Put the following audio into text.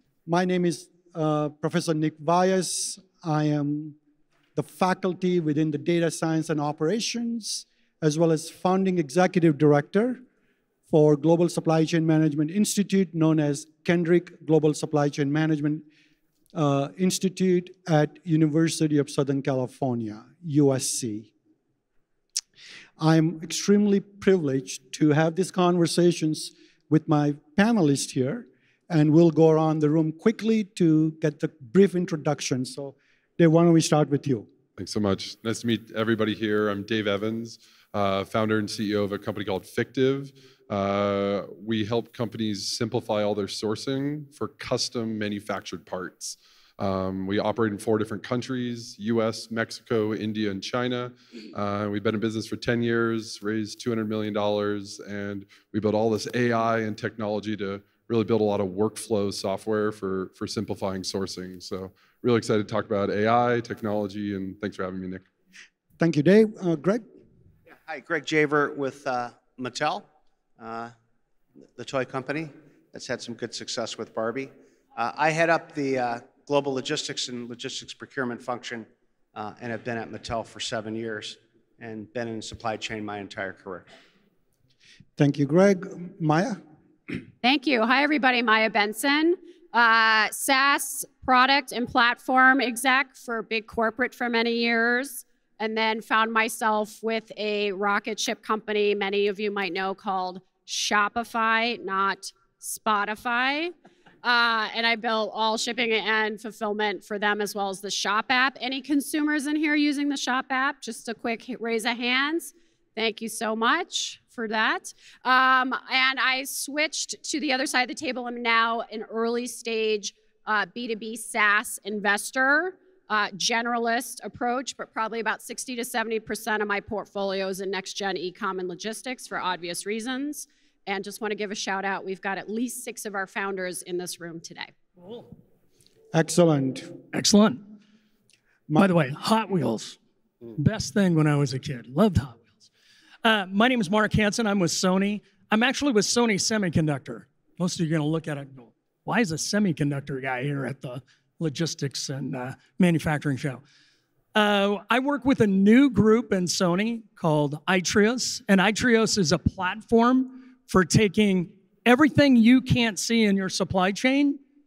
my name is uh, Professor Nick Vyas. I am the faculty within the Data Science and Operations, as well as founding executive director for Global Supply Chain Management Institute, known as Kendrick Global Supply Chain Management uh, Institute at University of Southern California, USC. I'm extremely privileged to have these conversations with my panelists here, and we'll go around the room quickly to get the brief introduction. So, Dave, why don't we start with you? Thanks so much. Nice to meet everybody here. I'm Dave Evans, uh, founder and CEO of a company called Fictiv. Uh, we help companies simplify all their sourcing for custom manufactured parts. Um, we operate in four different countries US, Mexico, India, and China. Uh, we've been in business for 10 years, raised $200 million, and we built all this AI and technology to really build a lot of workflow software for, for simplifying sourcing. So, really excited to talk about AI, technology, and thanks for having me, Nick. Thank you, Dave. Uh, Greg? Yeah, hi, Greg Javer with uh, Mattel, uh, the toy company that's had some good success with Barbie. Uh, I head up the uh, global logistics and logistics procurement function uh, and have been at Mattel for seven years and been in supply chain my entire career. Thank you, Greg. Maya? Thank you. Hi, everybody. Maya Benson, uh, SaaS product and platform exec for big corporate for many years, and then found myself with a rocket ship company many of you might know called Shopify, not Spotify. Uh, and I built all shipping and fulfillment for them as well as the Shop app. Any consumers in here using the Shop app? Just a quick raise of hands. Thank you so much for that. Um, and I switched to the other side of the table. I'm now an early stage uh, B2B SaaS investor, uh, generalist approach, but probably about 60 to 70% of my portfolio is in next gen e-com and logistics for obvious reasons. And just want to give a shout out. We've got at least six of our founders in this room today. Cool. Excellent. Excellent. By the way, Hot Wheels. Best thing when I was a kid. Loved Hot Wheels. Uh, my name is Mark Hansen. I'm with Sony. I'm actually with Sony Semiconductor. Most of you are going to look at it and go, why is a semiconductor guy here at the logistics and uh, manufacturing show? Uh, I work with a new group in Sony called AITRIOS, and AITRIOS is a platform for taking everything you can't see in your supply chain